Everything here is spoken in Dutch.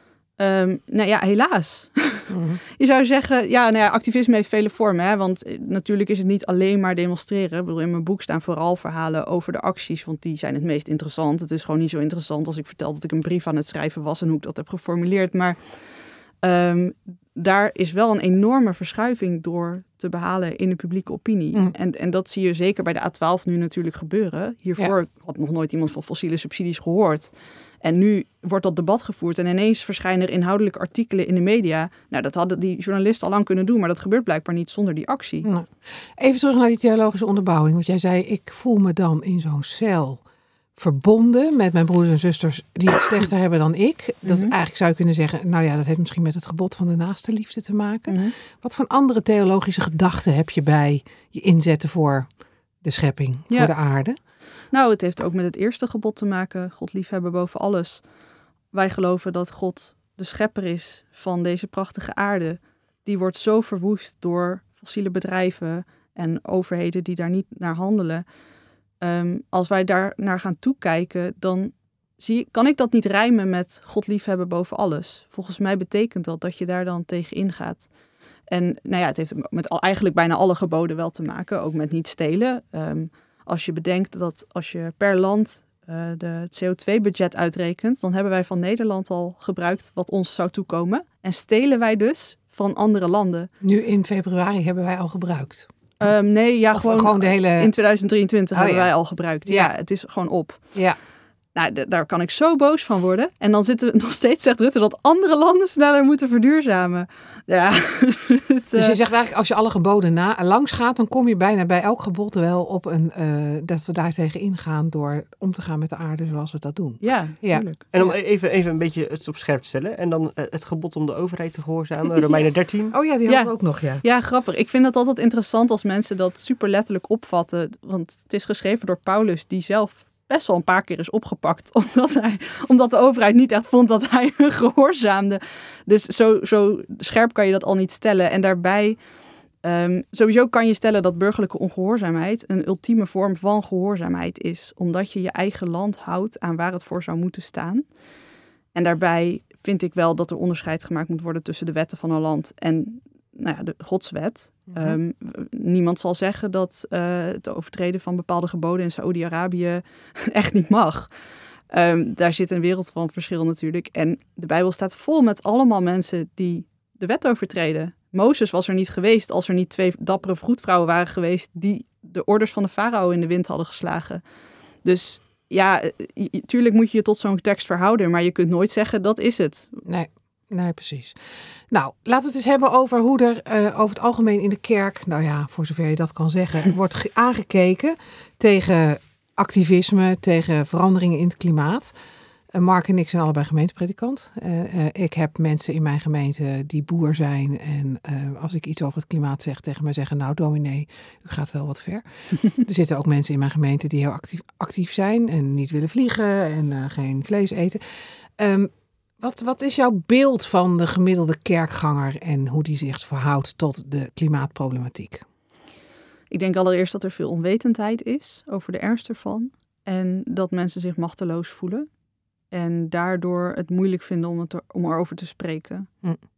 Ehm, nou ja, helaas. Mhm. Je zou zeggen, ja, nou ja, activisme heeft vele vormen. Hè? Want eh, natuurlijk is het niet alleen maar demonstreren. Ik bedoel, in mijn boek staan vooral verhalen over de acties, want die zijn het meest interessant. Het is gewoon niet zo interessant als ik vertel dat ik een brief aan het schrijven was en hoe ik dat heb geformuleerd. Maar ehm, daar is wel een enorme verschuiving door te behalen in de publieke opinie. Mm. En, en dat zie je zeker bij de A12 nu natuurlijk gebeuren. Hiervoor had nog nooit iemand van fossiele subsidies gehoord. En nu wordt dat debat gevoerd en ineens verschijnen er inhoudelijke artikelen in de media. Nou, dat hadden die journalisten al lang kunnen doen, maar dat gebeurt blijkbaar niet zonder die actie. Even terug naar die theologische onderbouwing. Want jij zei, ik voel me dan in zo'n cel verbonden met mijn broers en zusters die het slechter hebben dan ik. Dat Mhm. eigenlijk zou je kunnen zeggen, nou ja, dat heeft misschien met het gebod van de naaste liefde te maken. Mhm. Wat voor andere theologische gedachten heb je bij je inzetten voor de schepping, Ja. voor de aarde? Nou, het heeft ook met het eerste gebod te maken, God liefhebben boven alles. Wij geloven dat God de schepper is van deze prachtige aarde. Die wordt zo verwoest door fossiele bedrijven en overheden die daar niet naar handelen. Ehm, als wij daar naar gaan toekijken, dan zie, kan ik dat niet rijmen met God liefhebben boven alles. Volgens mij betekent dat dat je daar dan tegen ingaat. En nou ja, het heeft met eigenlijk bijna alle geboden wel te maken, ook met niet stelen. Ehm, als je bedenkt dat als je per land eh, de het CO2-budget uitrekent, dan hebben wij van Nederland al gebruikt wat ons zou toekomen. En stelen wij dus van andere landen. Nu in februari hebben wij al gebruikt. Ehm, nee, ja, Of gewoon, gewoon de hele- in 2023 Oh, hebben ja. wij al gebruikt. Ja. Ja. het is gewoon op. Ja. Nou, daar kan ik zo boos van worden. En dan zitten we nog steeds, zegt Rutte, dat andere landen sneller moeten verduurzamen. Ja, het, Dus je eh, zegt eigenlijk, als je alle geboden na, langs gaat, dan kom je bijna bij elk gebod wel op een, eh, dat we daar tegen ingaan door om te gaan met de aarde zoals we dat doen. ja, Ja. tuurlijk. En om even, even een beetje het op scherp te stellen. En dan eh, het gebod om de overheid te gehoorzamen. Romeinen 13. Oh ja, die Ja. hadden we ook nog, ja. Ja, grappig. Ik vind het altijd interessant als mensen dat super letterlijk opvatten. Want het is geschreven door Paulus, die zelf best wel een paar keer is opgepakt. Omdat, hij, omdat de overheid niet echt vond dat hij gehoorzaamde. Dus zo, zo scherp kan je dat al niet stellen. En daarbij, ehm, sowieso kan je stellen dat burgerlijke ongehoorzaamheid een ultieme vorm van gehoorzaamheid is. Omdat je je eigen land houdt aan waar het voor zou moeten staan. En daarbij vind ik wel dat er onderscheid gemaakt moet worden tussen de wetten van een land en nou ja, de godswet. Mhm. Ehm, niemand zal zeggen dat eh, het overtreden van bepaalde geboden in Saoedi-Arabië echt niet mag. Ehm, daar zit een wereld van verschil natuurlijk. En de Bijbel staat vol met allemaal mensen die de wet overtreden. Mozes was er niet geweest als er niet twee dappere vroedvrouwen waren geweest die de orders van de farao in de wind hadden geslagen. Dus ja, eh, tuurlijk moet je je tot zo'n tekst verhouden, maar je kunt nooit zeggen dat is het. Nee, nee, precies. Nou, laten we het eens hebben over hoe er eh, over het algemeen in de kerk, nou ja, voor zover je dat kan zeggen, wordt ge- aangekeken tegen activisme, tegen veranderingen in het klimaat. Eh, Mark en ik zijn allebei gemeentepredikant. Eh, ik heb mensen in mijn gemeente die boer zijn. En als ik iets over het klimaat zeg, tegen mij zeggen: Nou, dominee, u gaat wel wat ver. er zitten ook mensen in mijn gemeente die heel actief, actief zijn en niet willen vliegen en geen vlees eten. Ehm, wat, wat is jouw beeld van de gemiddelde kerkganger en hoe die zich verhoudt tot de klimaatproblematiek? Ik denk allereerst dat er veel onwetendheid is over de ernst ervan. En dat mensen zich machteloos voelen. En daardoor het moeilijk vinden om, het er, om erover te spreken. Hm.